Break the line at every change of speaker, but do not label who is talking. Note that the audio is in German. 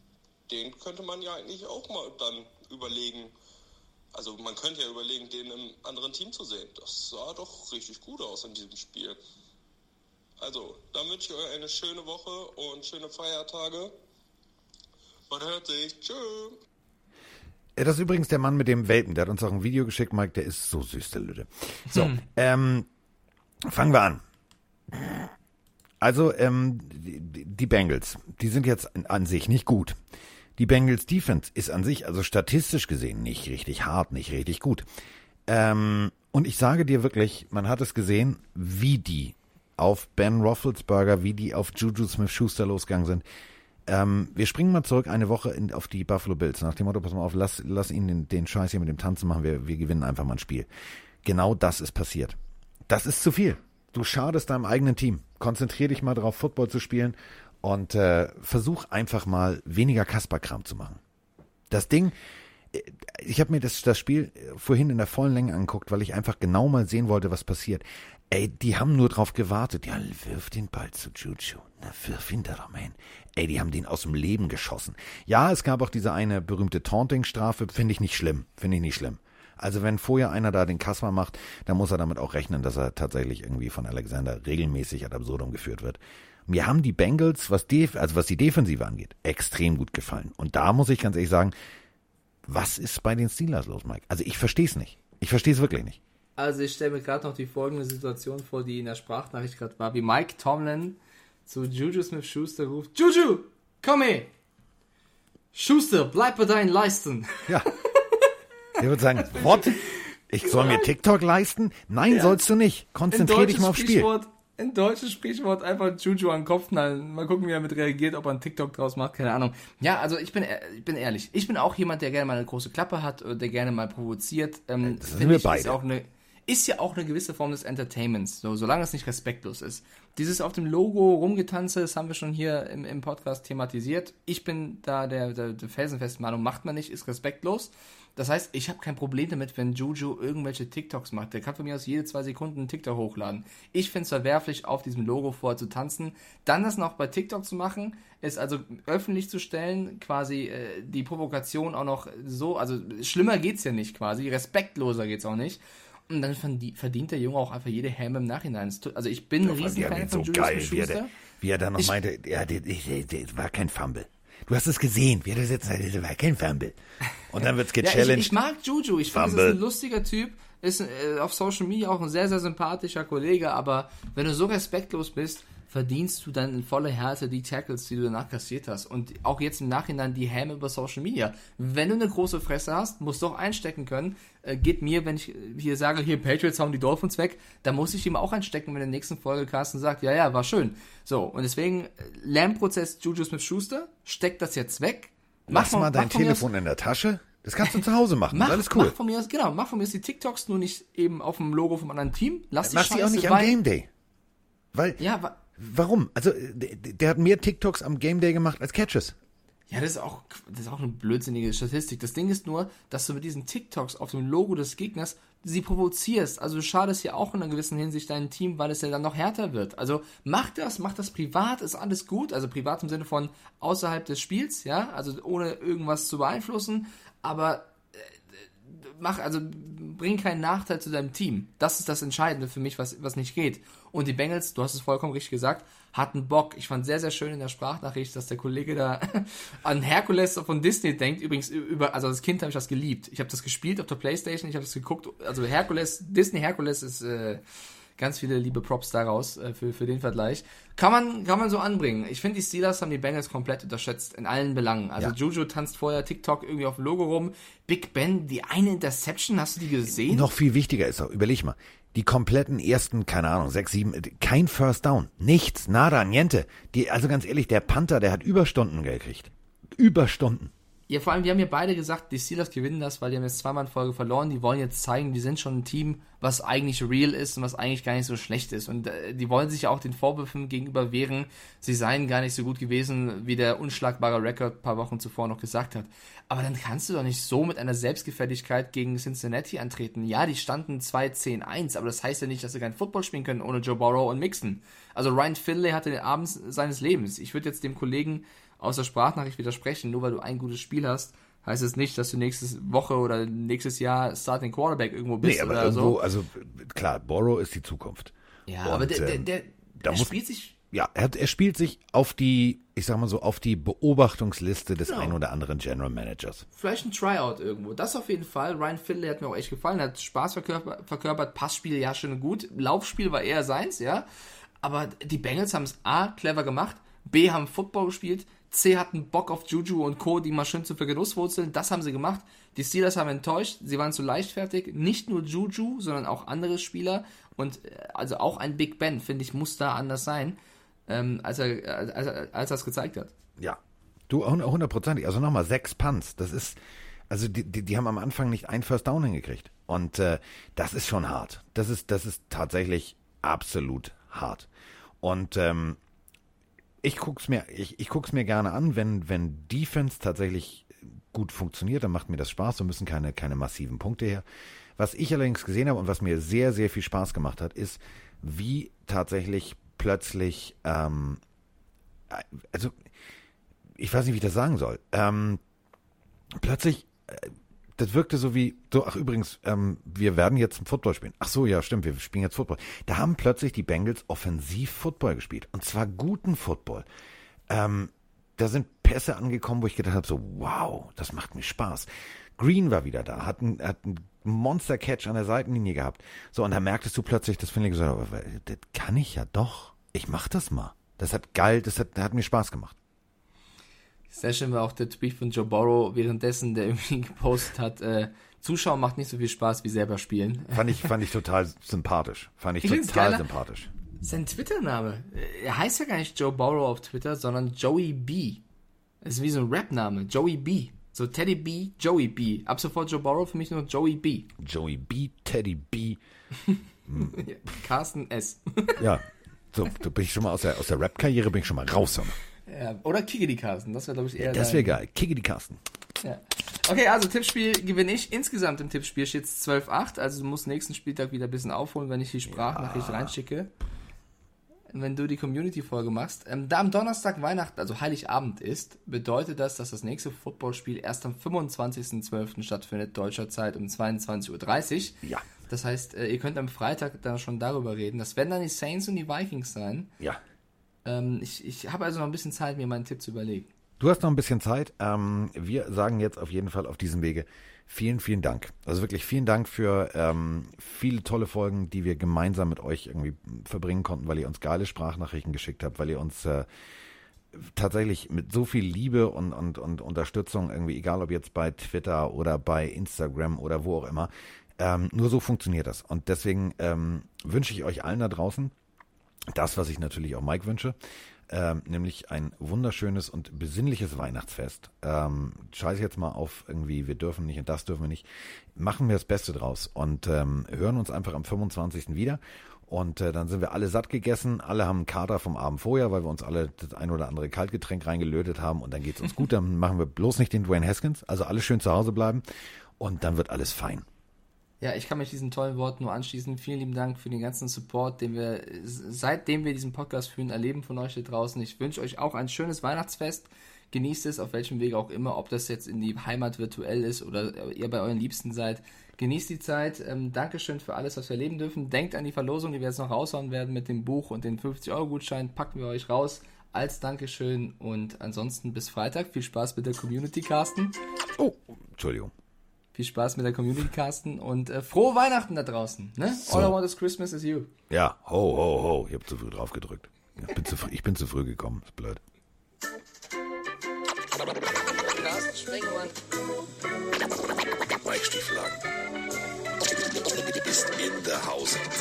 Den könnte man ja eigentlich auch mal dann überlegen. Also man könnte ja überlegen, den im anderen Team zu sehen. Das sah doch richtig gut aus in diesem Spiel. Also, dann wünsche ich euch eine schöne Woche und schöne Feiertage. Man hört sich. Tschö.
Das ist übrigens der Mann mit dem Welpen. Der hat uns auch ein Video geschickt, Mike. Der ist so süß, der Lüde. So, hm. ähm, fangen wir an. Also, ähm, die, die Bengals, die sind jetzt an sich nicht gut. Die Bengals Defense ist an sich, also statistisch gesehen, nicht richtig hart, nicht richtig gut. Ähm, und ich sage dir wirklich, man hat es gesehen, wie die auf Ben Roethlisberger, wie die auf Juju Smith-Schuster losgegangen sind. Ähm, wir springen mal zurück eine Woche in, auf die Buffalo Bills. Nach dem Motto, pass mal auf, lass, lass ihn den, den Scheiß hier mit dem Tanzen machen, wir, wir gewinnen einfach mal ein Spiel. Genau das ist passiert. Das ist zu viel. Du schadest deinem eigenen Team. Konzentrier dich mal darauf, Football zu spielen und äh, versuch einfach mal weniger Kasperkram zu machen. Das Ding, äh, ich habe mir das, das Spiel vorhin in der vollen Länge angeguckt, weil ich einfach genau mal sehen wollte, was passiert. Ey, die haben nur drauf gewartet. Ja, wirf den Ball zu Juju. Na, wirf ihn da doch mal hin. Ey, die haben den aus dem Leben geschossen. Ja, es gab auch diese eine berühmte Taunting-Strafe. Finde ich nicht schlimm. Finde ich nicht schlimm. Also wenn vorher einer da den Kasper macht, dann muss er damit auch rechnen, dass er tatsächlich irgendwie von Alexander regelmäßig ad absurdum geführt wird. Mir haben die Bengals, was die, also was die Defensive angeht, extrem gut gefallen. Und da muss ich ganz ehrlich sagen, was ist bei den Steelers los, Mike? Also ich verstehe es nicht. Ich verstehe es wirklich nicht.
Also ich stelle mir gerade noch die folgende Situation vor, die in der Sprachnachricht gerade war, wie Mike Tomlin zu Juju Smith-Schuster ruft, Juju, komm her! Schuster, bleib bei deinen Leisten.
Ja. Der würde sagen, what? Ich soll mir TikTok leisten? Nein, ja. sollst du nicht. Konzentrier dich mal aufs Spiel.
Ein deutsches Sprichwort einfach Juju an den Kopf knallen. Mal gucken, wie er mit reagiert, ob er einen TikTok draus macht, keine Ahnung. Ja, also ich bin, ich bin ehrlich. Ich bin auch jemand, der gerne mal eine große Klappe hat, der gerne mal provoziert. Ähm,
das sind wir beide.
Ist auch eine, ist ja auch eine gewisse Form des Entertainments, so, solange es nicht respektlos ist. Dieses auf dem Logo rumgetanze, das haben wir schon hier im, im Podcast thematisiert. Ich bin da der, der, der felsenfesten Meinung, macht man nicht, ist respektlos. Das heißt, ich habe kein Problem damit, wenn Juju irgendwelche TikToks macht. Der kann von mir aus jede zwei Sekunden einen TikTok hochladen. Ich finde es verwerflich, auf diesem Logo vorher zu tanzen. Dann das noch bei TikTok zu machen, ist also öffentlich zu stellen, quasi äh, die Provokation auch noch so, also schlimmer geht's ja nicht quasi, respektloser geht's auch nicht. Und dann verdient der Junge auch einfach jede Häme im Nachhinein. Also ich bin ein Riesenfan von
so Julius geil, wie er, wie er dann noch ich, meinte, ja, das war kein Fumble. Du hast es gesehen, wie er da sitzt, das war kein Fumble. Und dann wird's gechallenged.
Ja, ich, ich, mag Juju, ich finde, er ist ein lustiger Typ, ist äh, auf Social Media auch ein sehr, sehr sympathischer Kollege, aber wenn du so respektlos bist, verdienst du dann in voller Härte die Tackles, die du danach kassiert hast. Und auch jetzt im Nachhinein die Häme über Social Media. Wenn du eine große Fresse hast, musst du auch einstecken können. Äh, geht mir, wenn ich hier sage, hier Patriots hauen die Dolphins weg, dann muss ich ihm auch einstecken, wenn in der nächsten Folge Carsten sagt, ja, ja, war schön. So, und deswegen, äh, Lernprozess Juju Smith-Schuster, steck das jetzt weg.
Mach mal dein Telefon in der Tasche. Das kannst du zu Hause machen. Mach, Alles cool.
Mach von mir aus, genau, mach von mir aus die TikToks nur nicht eben auf dem Logo vom anderen Team. Lass die
Mach sie auch nicht am Game Day. Weil,
ja,
warum? Also, der, der, hat mehr TikToks am Game Day gemacht als Catches.
Ja, das ist auch, das ist auch eine blödsinnige Statistik. Das Ding ist nur, dass du mit diesen TikToks auf dem Logo des Gegners sie provozierst. Also du schadest ja auch in einer gewissen Hinsicht deinem Team, weil es ja dann noch härter wird. Also mach das, mach das privat, ist alles gut. Also privat im Sinne von außerhalb des Spiels, ja, also ohne irgendwas zu beeinflussen. Aber mach, also bring keinen Nachteil zu deinem Team. Das ist das Entscheidende für mich, was, was nicht geht. Und die Bengals, du hast es vollkommen richtig gesagt, hatten Bock. Ich fand sehr, sehr schön in der Sprachnachricht, dass der Kollege da an Herkules von Disney denkt. Übrigens, über, also als Kind habe ich das geliebt. Ich habe das gespielt auf der Playstation, ich habe das geguckt. Also Herkules, Disney Herkules ist äh, ganz viele liebe Props daraus äh, für, für den Vergleich. Kann man, kann man so anbringen. Ich finde, die Steelers haben die Bengals komplett unterschätzt in allen Belangen. Also ja. Juju tanzt vorher TikTok irgendwie auf dem Logo rum. Big Ben, die eine Interception, hast du die gesehen?
Noch viel wichtiger ist auch, überleg mal. Die kompletten ersten, keine Ahnung, sechs, sieben, kein First Down. Nichts, nada, niente. Die, also ganz ehrlich, der Panther, der hat Überstunden gekriegt. Überstunden.
Ja, vor allem, wir haben ja beide gesagt, die Steelers gewinnen das, weil die haben jetzt zweimal in Folge verloren. Die wollen jetzt zeigen, die sind schon ein Team, was eigentlich real ist und was eigentlich gar nicht so schlecht ist. Und äh, die wollen sich auch den Vorwürfen gegenüber wehren, sie seien gar nicht so gut gewesen, wie der unschlagbare Rekord paar Wochen zuvor noch gesagt hat. Aber dann kannst du doch nicht so mit einer Selbstgefälligkeit gegen Cincinnati antreten. Ja, die standen 2-10-1, aber das heißt ja nicht, dass sie kein Football spielen können ohne Joe Burrow und Mixon. Also Ryan Finlay hatte den Abend seines Lebens. Ich würde jetzt dem Kollegen aus der Sprachnachricht widersprechen. Nur weil du ein gutes Spiel hast, heißt es nicht, dass du nächste Woche oder nächstes Jahr Starting Quarterback irgendwo bist nee, aber oder irgendwo, so.
Also klar, Borrow ist die Zukunft.
Ja, Und, aber der, der, der, der muss, spielt sich.
Ja, er, er, spielt sich auf die, ich sag mal so, auf die Beobachtungsliste des genau. ein oder anderen General Managers.
Vielleicht ein Tryout irgendwo. Das auf jeden Fall. Ryan Finley hat mir auch echt gefallen. Hat Spaß verkörpert, verkörpert Passspiel ja schon gut. Laufspiel war eher seins, ja. Aber die Bengals haben es A, clever gemacht, B, haben Football gespielt, C hatten Bock auf Juju und Co., die mal schön zu vergenusswurzeln. Das haben sie gemacht. Die Steelers haben enttäuscht. Sie waren zu leichtfertig. Nicht nur Juju, sondern auch andere Spieler. Und äh, also auch ein Big Ben, finde ich, muss da anders sein, ähm, als, er, als, als er es gezeigt hat.
Ja, du hundertprozentig. Also nochmal, sechs Punts. Das ist, also die, die, die haben am Anfang nicht ein First Down hingekriegt. Und äh, das ist schon hart. Das ist, das ist tatsächlich absolut hart. Und ähm, ich guck's mir, ich, ich guck's mir gerne an, wenn, wenn Defense tatsächlich gut funktioniert, dann macht mir das Spaß, so müssen keine, keine massiven Punkte her. Was ich allerdings gesehen habe und was mir sehr, sehr viel Spaß gemacht hat, ist, wie tatsächlich plötzlich, ähm, also, ich weiß nicht, wie ich das sagen soll, ähm, plötzlich äh, das wirkte so wie, so, ach übrigens, ähm, wir werden jetzt Football spielen. Ach so, ja, stimmt, wir spielen jetzt Football. Da haben plötzlich die Bengals offensiv Football gespielt. Und zwar guten Football. Ähm, da sind Pässe angekommen, wo ich gedacht habe, so, wow, das macht mir Spaß. Green war wieder da, hat einen, hat einen Monster-Catch an der Seitenlinie gehabt. So, und da merktest du plötzlich, das finde ich aber das kann ich ja doch. Ich mach das mal. Das hat geil, das hat, das hat mir Spaß gemacht.
Sehr schön war auch der Tweet von Joe Borrow währenddessen, der irgendwie gepostet hat, äh, Zuschauer macht nicht so viel Spaß wie selber spielen.
Fand ich, fand ich total sympathisch. Fand ich, ich total sympathisch.
Sein Twitter-Name. Er heißt ja gar nicht Joe Borrow auf Twitter, sondern Joey B. Das ist wie so ein Rap-Name. Joey B. So Teddy B, Joey B. Ab sofort Joe Borrow für mich nur Joey B.
Joey B, Teddy B.
Carsten S.
ja, so, da bin ich schon mal aus der, aus der Rap-Karriere bin ich schon mal raus. Oder?
Ja, oder Kickedy Carsten, das wäre glaube ich eher.
Das wäre geil, Kickedy Carsten.
Ja. Okay, also Tippspiel gewinne ich. Insgesamt im Tippspiel steht es 12-8, also du musst nächsten Spieltag wieder ein bisschen aufholen, wenn ich die Sprachnachricht ja. reinschicke. Wenn du die Community-Folge machst. Ähm, da am Donnerstag Weihnachten, also Heiligabend ist, bedeutet das, dass das nächste Footballspiel erst am 25.12. stattfindet, deutscher Zeit um 22.30 Uhr.
Ja.
Das heißt, äh, ihr könnt am Freitag da schon darüber reden. Das werden dann die Saints und die Vikings sein.
Ja.
Ähm, ich ich habe also noch ein bisschen Zeit, mir meinen Tipp zu überlegen.
Du hast noch ein bisschen Zeit. Ähm, wir sagen jetzt auf jeden Fall auf diesem Wege vielen, vielen Dank. Also wirklich vielen Dank für ähm, viele tolle Folgen, die wir gemeinsam mit euch irgendwie verbringen konnten, weil ihr uns geile Sprachnachrichten geschickt habt, weil ihr uns äh, tatsächlich mit so viel Liebe und, und, und Unterstützung irgendwie, egal ob jetzt bei Twitter oder bei Instagram oder wo auch immer, ähm, nur so funktioniert das. Und deswegen ähm, wünsche ich euch allen da draußen das, was ich natürlich auch Mike wünsche ähm, nämlich ein wunderschönes und besinnliches Weihnachtsfest. Ähm, scheiß jetzt mal auf irgendwie, wir dürfen nicht und das dürfen wir nicht. Machen wir das Beste draus und ähm, hören uns einfach am 25. wieder. Und äh, dann sind wir alle satt gegessen, alle haben einen Kater vom Abend vorher, weil wir uns alle das ein oder andere Kaltgetränk reingelötet haben und dann geht's uns gut. Dann machen wir bloß nicht den Dwayne Haskins, also alle schön zu Hause bleiben und dann wird alles fein.
Ja, ich kann mich diesen tollen Worten nur anschließen. Vielen lieben Dank für den ganzen Support, den wir seitdem wir diesen Podcast führen, erleben von euch da draußen. Ich wünsche euch auch ein schönes Weihnachtsfest. Genießt es, auf welchem Weg auch immer, ob das jetzt in die Heimat virtuell ist oder ihr bei euren Liebsten seid. Genießt die Zeit. Ähm, Dankeschön für alles, was wir erleben dürfen. Denkt an die Verlosung, die wir jetzt noch raushauen werden mit dem Buch und den 50-Euro-Gutschein. Packen wir euch raus als Dankeschön. Und ansonsten bis Freitag. Viel Spaß mit der Community, Carsten.
Oh, Entschuldigung.
Viel Spaß mit der Community Casten und äh, frohe Weihnachten da draußen. Ne? So. All I want is Christmas is you.
Ja, ho, ho, ho. Ich habe zu früh drauf gedrückt. Ich bin zu, ich bin zu früh gekommen. Ist blöd. Carsten Sprengemann. Mike Stieflagen. Ist in der Haus.